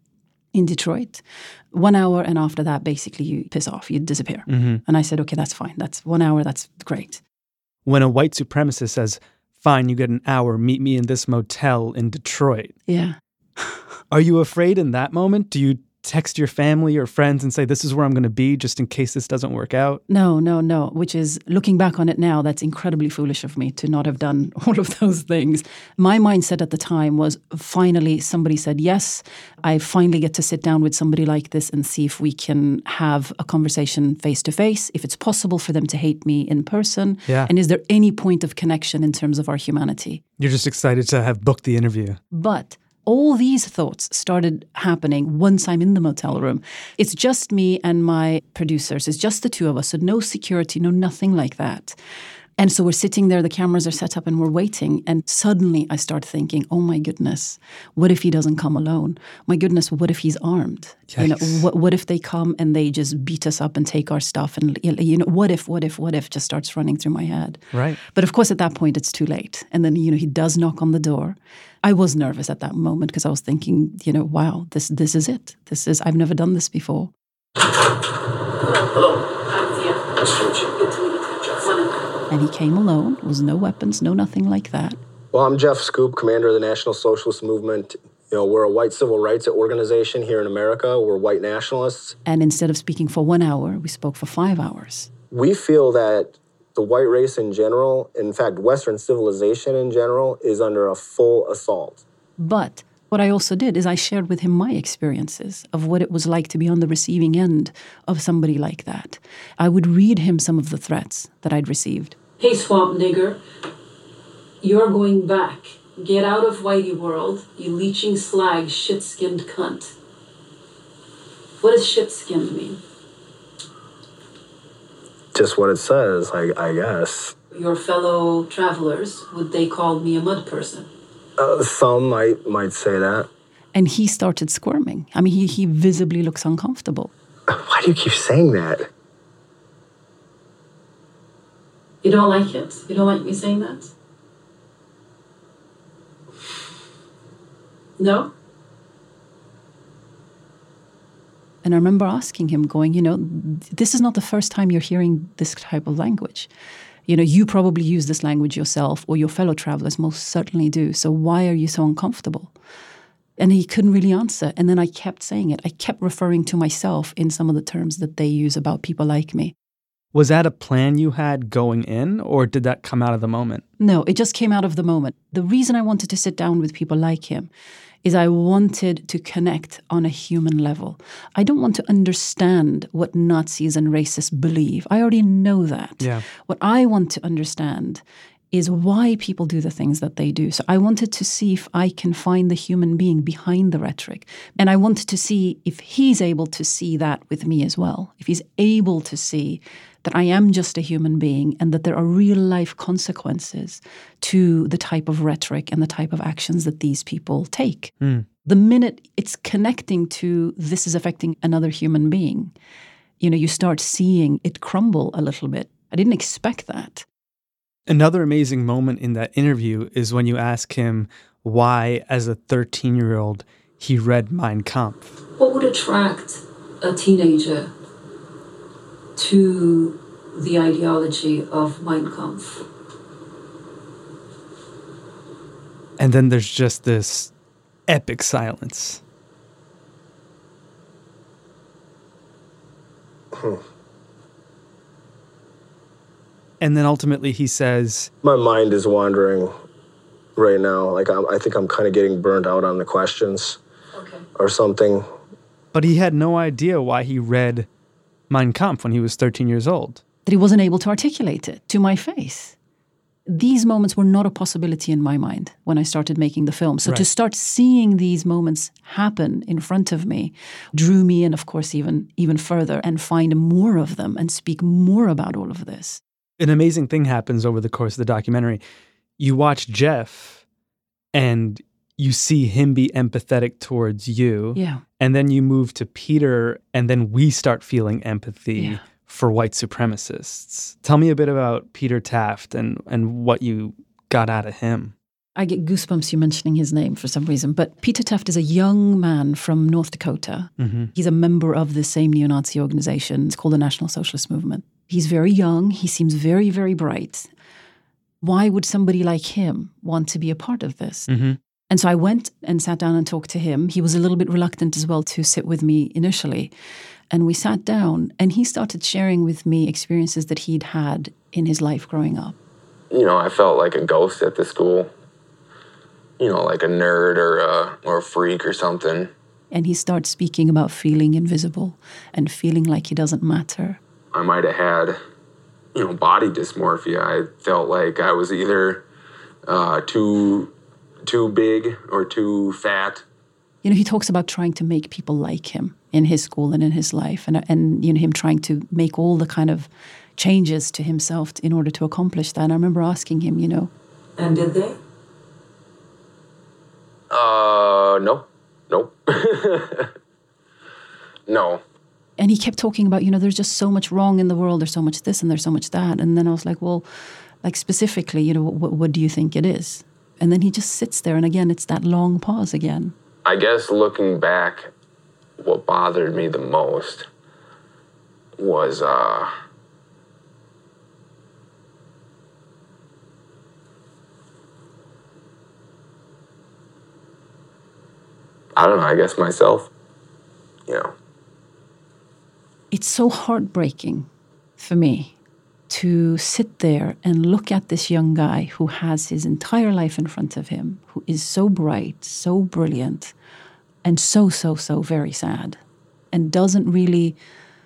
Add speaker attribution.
Speaker 1: in Detroit. One hour, and after that, basically, you piss off, you disappear. Mm-hmm. And I said, okay, that's fine. That's one hour. That's great.
Speaker 2: When a white supremacist says, Fine, you get an hour, meet me in this motel in Detroit.
Speaker 1: Yeah.
Speaker 2: Are you afraid in that moment? Do you text your family or friends and say, This is where I'm going to be just in case this doesn't work out?
Speaker 1: No, no, no. Which is looking back on it now, that's incredibly foolish of me to not have done all of those things. My mindset at the time was finally somebody said yes. I finally get to sit down with somebody like this and see if we can have a conversation face to face, if it's possible for them to hate me in person.
Speaker 2: Yeah.
Speaker 1: And is there any point of connection in terms of our humanity?
Speaker 2: You're just excited to have booked the interview.
Speaker 1: But all these thoughts started happening once I'm in the motel room. It's just me and my producers. It's just the two of us. So no security, no nothing like that. And so we're sitting there, the cameras are set up, and we're waiting. And suddenly I start thinking, oh my goodness, what if he doesn't come alone? My goodness, what if he's armed? You know, what, what if they come and they just beat us up and take our stuff? And, you know, what if, what if, what if just starts running through my head.
Speaker 2: Right.
Speaker 1: But of course, at that point, it's too late. And then, you know, he does knock on the door. I was nervous at that moment because I was thinking, you know, wow, this this is it. This is I've never done this before. And he came alone. Was no weapons, no nothing like that.
Speaker 3: Well, I'm Jeff Schoep, commander of the National Socialist Movement You know, we're a white civil rights organization here in America. We're white nationalists.
Speaker 1: And instead of speaking for one hour, we spoke for five hours.
Speaker 3: We feel that the white race in general, in fact, Western civilization in general, is under a full assault.
Speaker 1: But what I also did is I shared with him my experiences of what it was like to be on the receiving end of somebody like that. I would read him some of the threats that I'd received.
Speaker 4: Hey, swamp nigger, you're going back. Get out of Whitey world, you leeching slag, shit skinned cunt. What does shit skinned mean?
Speaker 3: Just what it says, I, I guess.
Speaker 4: Your fellow travelers, would they call me a mud person?
Speaker 3: Uh, some might might say that.
Speaker 1: And he started squirming. I mean, he, he visibly looks uncomfortable.
Speaker 3: Why do you keep saying that?
Speaker 4: You don't like it? You don't like me saying that? No?
Speaker 1: And I remember asking him, going, you know, this is not the first time you're hearing this type of language. You know, you probably use this language yourself, or your fellow travelers most certainly do. So why are you so uncomfortable? And he couldn't really answer. And then I kept saying it. I kept referring to myself in some of the terms that they use about people like me.
Speaker 2: Was that a plan you had going in, or did that come out of the moment?
Speaker 1: No, it just came out of the moment. The reason I wanted to sit down with people like him is I wanted to connect on a human level. I don't want to understand what Nazis and racists believe. I already know that.
Speaker 2: Yeah.
Speaker 1: What I want to understand is why people do the things that they do. So I wanted to see if I can find the human being behind the rhetoric. And I wanted to see if he's able to see that with me as well. If he's able to see that I am just a human being and that there are real life consequences to the type of rhetoric and the type of actions that these people take.
Speaker 2: Mm.
Speaker 1: The minute it's connecting to this is affecting another human being, you know, you start seeing it crumble a little bit. I didn't expect that.
Speaker 2: Another amazing moment in that interview is when you ask him why, as a 13 year old, he read Mein Kampf.
Speaker 4: What would attract a teenager to the ideology of Mein Kampf?
Speaker 2: And then there's just this epic silence. And then ultimately he says,
Speaker 3: My mind is wandering right now. Like I'm, I think I'm kind of getting burned out on the questions
Speaker 4: Okay.
Speaker 3: or something.
Speaker 2: but he had no idea why he read Mein Kampf when he was 13 years old.
Speaker 1: That he wasn't able to articulate it to my face. These moments were not a possibility in my mind when I started making the film. So to start seeing these moments happen in front of me drew me in, of course, even even further and find more of them and speak more about all of this.
Speaker 2: An amazing thing happens over the course of the documentary. You watch Jeff and you see him be empathetic towards you.
Speaker 1: Yeah.
Speaker 2: And then you move to Peter, and then we start feeling empathy
Speaker 1: Yeah.
Speaker 2: for white supremacists. Tell me a bit about Peter Taft and, and what you got out of him.
Speaker 1: I get goosebumps you mentioning his name for some reason. But Peter Taft is a young man from North Dakota. Mm-hmm. He's a member of the same neo Nazi organization. It's called the National Socialist Movement. He's very young. He seems very, very bright. Why would somebody like him want to be a part of this? Mm-hmm. And so I went and sat down and talked to him. He was a little bit reluctant as well to sit with me initially. And we sat down, and he started sharing with me experiences that he'd had in his life growing up.
Speaker 5: you know, I felt like a ghost at the school. You know, like a nerd or a or a freak or something.
Speaker 1: And he starts speaking about feeling invisible and feeling like he doesn't matter.
Speaker 5: I might have had, you know, body dysmorphia. I felt like I was either uh, too too big or too fat.
Speaker 1: You know, he talks about trying to make people like him in his school and in his life, and and you know him trying to make all the kind of changes to himself in order to accomplish that. And I remember asking him, you know,
Speaker 4: And did they?
Speaker 5: Uh, no, no, no.
Speaker 1: and he kept talking about, you know, there's just so much wrong in the world. There's so much this and there's so much that. And then I was like, well, like specifically, you know, what, what do you think it is? And then he just sits there, and again, it's that long pause again.
Speaker 5: I guess looking back, what bothered me the most was uh I don't know, I guess myself. You know.
Speaker 1: It's so heartbreaking for me to sit there and look at this young guy who has his entire life in front of him, who is so bright, so brilliant, and so, so, so very sad, and doesn't really